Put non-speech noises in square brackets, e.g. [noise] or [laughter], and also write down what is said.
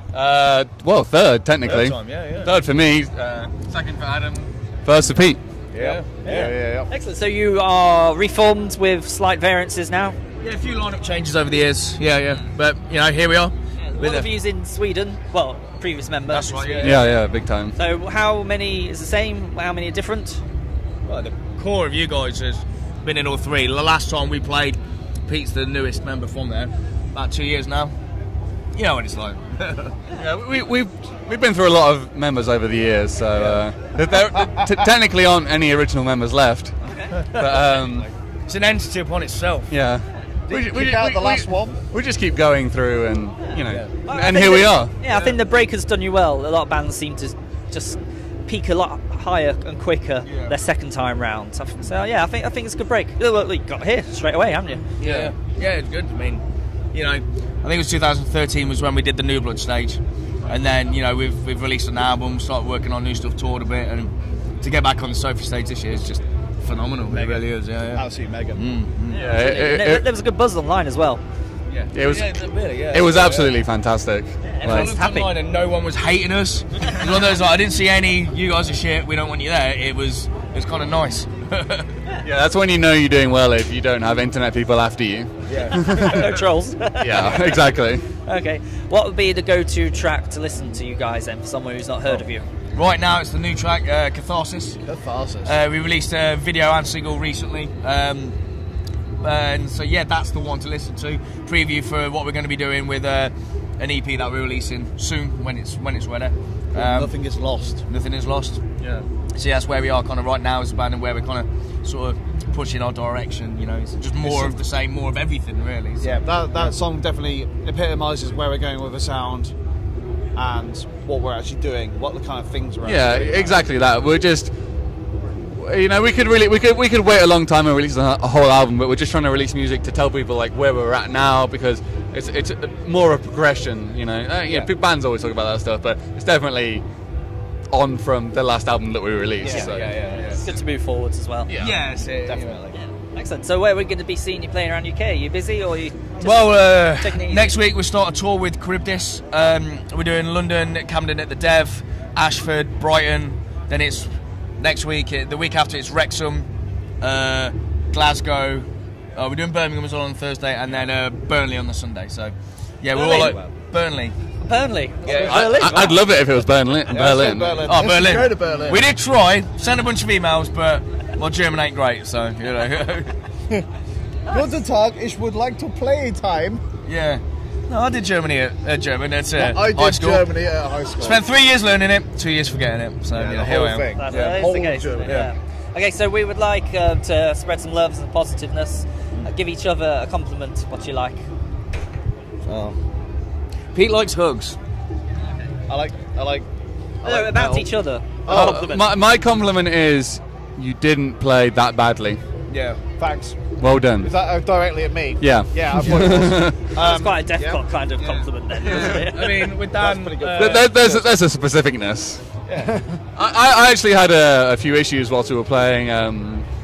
Uh, well, third technically. Third time, yeah, yeah. Third for me. Uh, second for Adam. First for Pete. Yeah, Yeah, yeah, yeah. Excellent. So you are reformed with slight variances now. yeah. A few lineup changes over the years. Yeah, yeah. But you know, here we are. One With of a- you's in Sweden. Well, previous member. That's right, Sweden. Yeah, yeah, big time. So how many is the same? How many are different? Well, the core of you guys has been in all three. The last time we played, Pete's the newest member from there. About two years now. You know what it's like. [laughs] Yeah, we, we've we've been through a lot of members over the years, so uh, there, there t- technically aren't any original members left. But um, it's an entity upon itself. yeah, Did you kick out the last one? We just keep going through, and you know, I and think here we are. Yeah, I think the break has done you well. A lot of bands seem to just peak a lot higher and quicker Yeah. their second time round. So, so, yeah, I think I think it's a good break. You got here straight away, haven't you? Yeah, yeah, it's good. I mean, you know, I think it was 2013 was when we did the New Blood stage, and then you know we've we've released an album, started working on new stuff, toured a bit, and to get back on the Sophie stage this year is just phenomenal. It really is. Yeah, yeah. Mm, mm. Absolutely mega. Yeah, it, it- there, it- there was a good buzz online as well. Yeah. It was- Yeah, really, yeah. it was Yeah. absolutely fantastic. I Everyone's looked happy. online and no one was hating us. [laughs] It was one of those like, I didn't see any. You guys are shit. We don't want you there. It was it was kind of nice. [laughs] Yeah, that's when you know you're doing well if you don't have internet people after you. Yeah, [laughs] no trolls. Yeah, exactly. okay, what would be the go-to track to listen to you guys then for someone who's not heard of you? right now, it's the new track, uh, Catharsis. Catharsis. Uh, we released a video and single recently. Um, and so, yeah, that's the one to listen to. Preview for what we're going to be doing with uh, an EP that we're releasing soon when it's when it's ready. Um, Nothing is lost. nothing is lost. Yeah. So yeah, that's where we are kind of right now as a band and where we're kind of sort of pushing our direction. You know, it's just more of the same, more of everything, really. So- Yeah, that, that song definitely epitomises where we're going with the sound and what we're actually doing, what the kind of things we're Yeah, doing. exactly that. We're just, you know, we could really, we could, we could wait a long time and release a, a whole album, but we're just trying to release music to tell people like where we're at now because it's it's more of a progression. You know, uh, yeah, Yeah. big bands always talk about that stuff, but it's definitely on from the last album that we released. Yeah, so. yeah, yeah, yeah. It's good to move forwards as well. Yeah. Yeah, that's it, Definitely. Excellent. So where are we going to be seeing you playing around UK? Are you busy or are you? Just Well, uh, taking it easy? next week we start a tour with Charybdis. Um, we're doing London, Camden at the Dev, Ashford, Brighton. Then it's next week. The week after it's Wrexham, uh, Glasgow. Uh, we're doing Birmingham as well on Thursday, and then uh, Burnley on the Sunday. So, yeah, we're all Burnley? like Burnley. Burnley. Yeah, I, Berlin. I, would love it if it was Burnley. Yeah, Berlin. Berlin. Oh, Let's Berlin. Go to Berlin. We did try, send a bunch of emails, but well, German ain't great, so you know. [laughs] [laughs] Guten Tag, ich would like to play time. yeah. No, I did Germany at uh, German at uh, I high did school. Germany at high school. Spent three years learning it, two years forgetting it. So Yeah, you know, the here whole I am. thing. That, Yeah, that is whole the case. German, isn't it? Yeah. Okay, so we would like uh, to spread some love and positiveness. Uh, give each other a compliment. What you like? Pete likes hugs. I like, I like. I No, like about metal. each other. Oh, compliment. My, my compliment is you didn't play that badly. Yeah. Thanks. Well done. Is that uh, directly at me? Yeah. Yeah, I thought it was. [laughs] That's Um, quite a yeah. Kind of compliment then, isn't it? I mean, with That's Dan, pretty good. uh, There- there- there's, a, there's a specificness. I, I- I actually had a, a few issues whilst we were playing. Um,